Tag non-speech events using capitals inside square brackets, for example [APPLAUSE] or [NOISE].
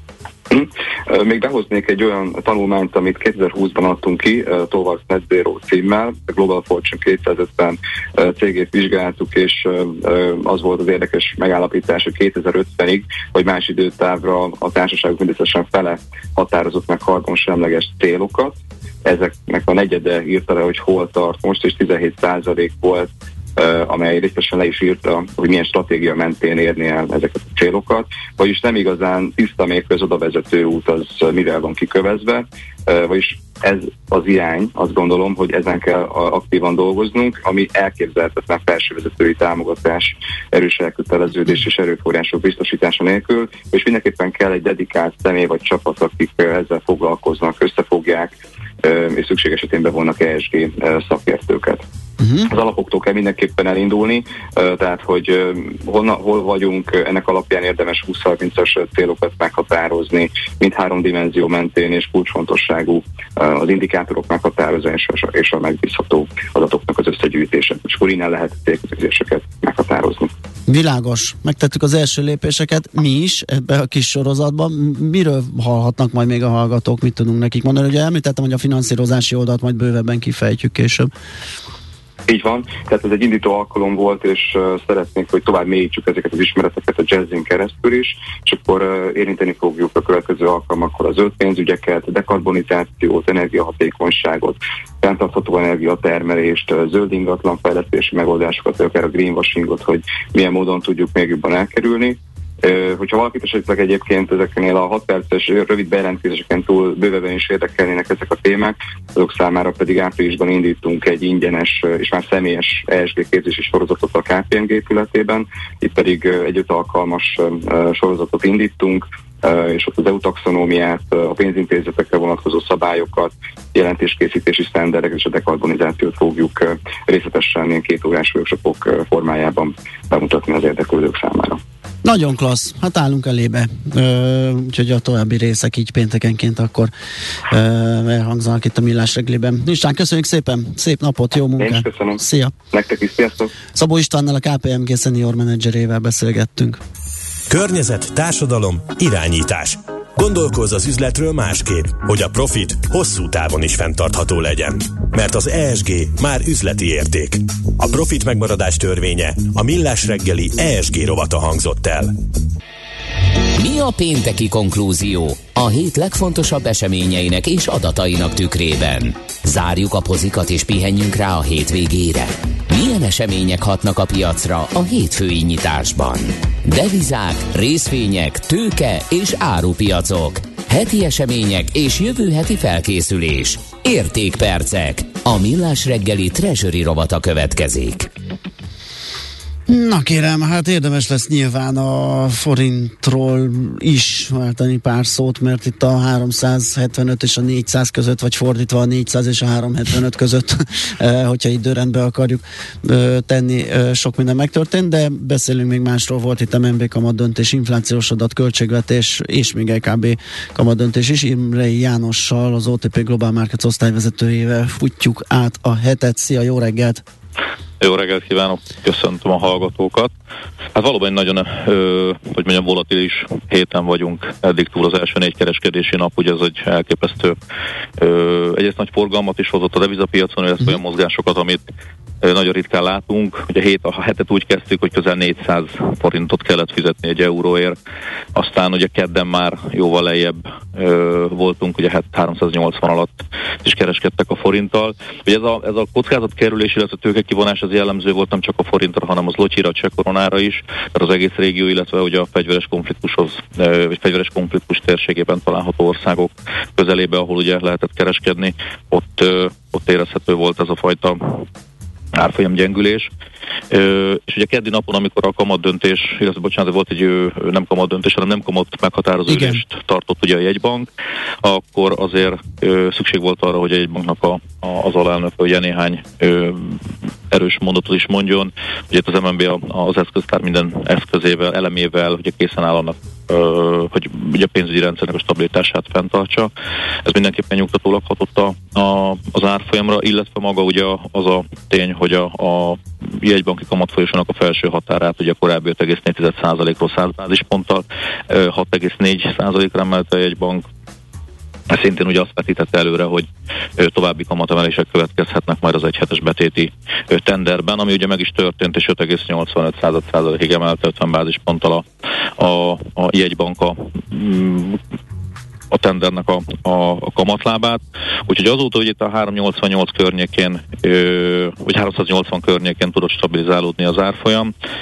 Még behoznék egy olyan tanulmányt, amit 2020-ban adtunk ki, Towards Net Zero címmel, a Global Fortune 250 cégét vizsgáltuk, és az volt az érdekes megállapítás, hogy 2050-ig, vagy más időtávra a társaságok mindösszesen fele határozott meg karbonsemleges célokat, ezeknek a negyede írta le, hogy hol tart most, és 17% volt amely részesen le is írta, hogy milyen stratégia mentén érni el ezeket a célokat, vagyis nem igazán tiszta még az oda vezető út az mivel van kikövezve, vagyis ez az irány, azt gondolom, hogy ezen kell aktívan dolgoznunk, ami elképzelhetetlen felsővezetői támogatás, erős elköteleződés és erőforrások biztosítása nélkül, és mindenképpen kell egy dedikált személy vagy csapat, akik ezzel foglalkoznak, összefogják, és szükség esetén bevonnak ESG szakértőket. Uh-huh. Az alapoktól kell mindenképpen elindulni, tehát hogy hol, hol vagyunk, ennek alapján érdemes 20-30-as célokat meghatározni, mind három dimenzió mentén és kulcsfontosságú az indikátorok meghatározása és a megbízható adatoknak az összegyűjtése. És akkor innen lehet célkötőzéseket meghatározni. Világos. Megtettük az első lépéseket. Mi is ebbe a kis sorozatban. Miről hallhatnak majd még a hallgatók? Mit tudunk nekik mondani? Ugye említettem, hogy a finanszírozási oldalt majd bővebben kifejtjük később. Így van, tehát ez egy indító alkalom volt, és szeretnénk, hogy tovább mélyítsük ezeket az ismereteket a jazzin keresztül is, és akkor érinteni fogjuk a következő alkalmakkor az zöld pénzügyeket, dekarbonizációt, energiahatékonyságot, fenntartható energiatermelést, zöld ingatlan fejlesztési megoldásokat, akár a greenwashingot, hogy milyen módon tudjuk még jobban elkerülni Hogyha valakit esetleg egyébként ezeknél a 6 perces rövid bejelentkezéseken túl bővebben is érdekelnének ezek a témák, azok számára pedig áprilisban indítunk egy ingyenes és már személyes ESG képzési sorozatot a KPMG épületében. Itt pedig egy öt alkalmas sorozatot indítunk, és ott az EU taxonómiát, a pénzintézetekre vonatkozó szabályokat, jelentéskészítési sztendereket és a dekarbonizációt fogjuk részletesen két órás workshopok formájában bemutatni az érdeklődők számára. Nagyon klassz, hát állunk elébe, ö, úgyhogy a további részek így péntekenként akkor ö, elhangzanak itt a Millás reggeliben. István, köszönjük szépen, szép napot, jó munkát! Én köszönöm. Szia! Nektek is, sziasztok! Szabó Istvánnal a KPMG senior menedzserével beszélgettünk. Környezet, társadalom, irányítás. Gondolkozz az üzletről másképp, hogy a profit hosszú távon is fenntartható legyen. Mert az ESG már üzleti érték. A profit megmaradás törvénye a millás reggeli ESG rovata hangzott el. Mi a pénteki konklúzió? A hét legfontosabb eseményeinek és adatainak tükrében. Zárjuk a pozikat és pihenjünk rá a hétvégére. Milyen események hatnak a piacra a hétfői nyitásban? Devizák, részvények, tőke és árupiacok. Heti események és jövő heti felkészülés. Értékpercek. A millás reggeli treasury rovata következik. Na kérem, hát érdemes lesz nyilván a forintról is váltani pár szót, mert itt a 375 és a 400 között, vagy fordítva a 400 és a 375 között, [LAUGHS] eh, hogyha időrendbe akarjuk eh, tenni, eh, sok minden megtörtént, de beszélünk még másról, volt itt a MNB kamadöntés, inflációs adat, költségvetés, és még LKB kamadöntés is. Imrei Jánossal, az OTP Global Markets osztályvezetőjével futjuk át a hetet. Szia, jó reggelt! Jó reggelt kívánok, köszöntöm a hallgatókat. Hát valóban egy nagyon, ö, hogy mondjam, volatilis héten vagyunk eddig túl az első négy kereskedési nap, ugye ez egy elképesztő ö, egyrészt nagy forgalmat is hozott a devizapiacon, illetve olyan mozgásokat, amit ö, nagyon ritkán látunk. Ugye hét, a hetet úgy kezdtük, hogy közel 400 forintot kellett fizetni egy euróért, aztán ugye kedden már jóval lejjebb ö, voltunk, ugye 380 alatt is kereskedtek a forinttal. Ugye ez a, ez a kockázatkerülés, illetve tőkekivonás az jellemző volt nem csak a forintra, hanem az locsira, a koronára is, mert az egész régió, illetve ugye a fegyveres konfliktushoz, vagy fegyveres konfliktus térségében található országok közelébe, ahol ugye lehetett kereskedni, ott, ott érezhető volt ez a fajta árfolyam gyengülés. Ö, és ugye keddi napon, amikor a kamat döntés, illetve bocsánat, volt egy ő, nem kamat döntés, hanem nem kamat meghatározó ülést tartott ugye a jegybank, akkor azért ö, szükség volt arra, hogy a jegybanknak a, a, az alelnök ugye néhány ö, erős mondatot is mondjon. Ugye itt az MNB az eszköztár minden eszközével, elemével ugye készen áll annak, hogy ugye a pénzügyi rendszernek a stabilitását fenntartsa. Ez mindenképpen nyugtatólag hatott a, a, az árfolyamra, illetve maga ugye az a tény, hogy a, a jegybanki kamatfolyosának a felső határát ugye korábbi 5,4%-ról 100 bázisponttal 6,4%-ra emelte a jegybank, ez szintén ugye azt vetítette előre, hogy további kamatemelések következhetnek majd az egyhetes betéti tenderben, ami ugye meg is történt, és 5,85%-ig emelte 50 bázisponttal a, a, a jegybanka mm, a tendernek a, a, a kamatlábát. Úgyhogy azóta, hogy itt a 388 környékén, ö, vagy 380 környékén tudott stabilizálódni az árfolyam,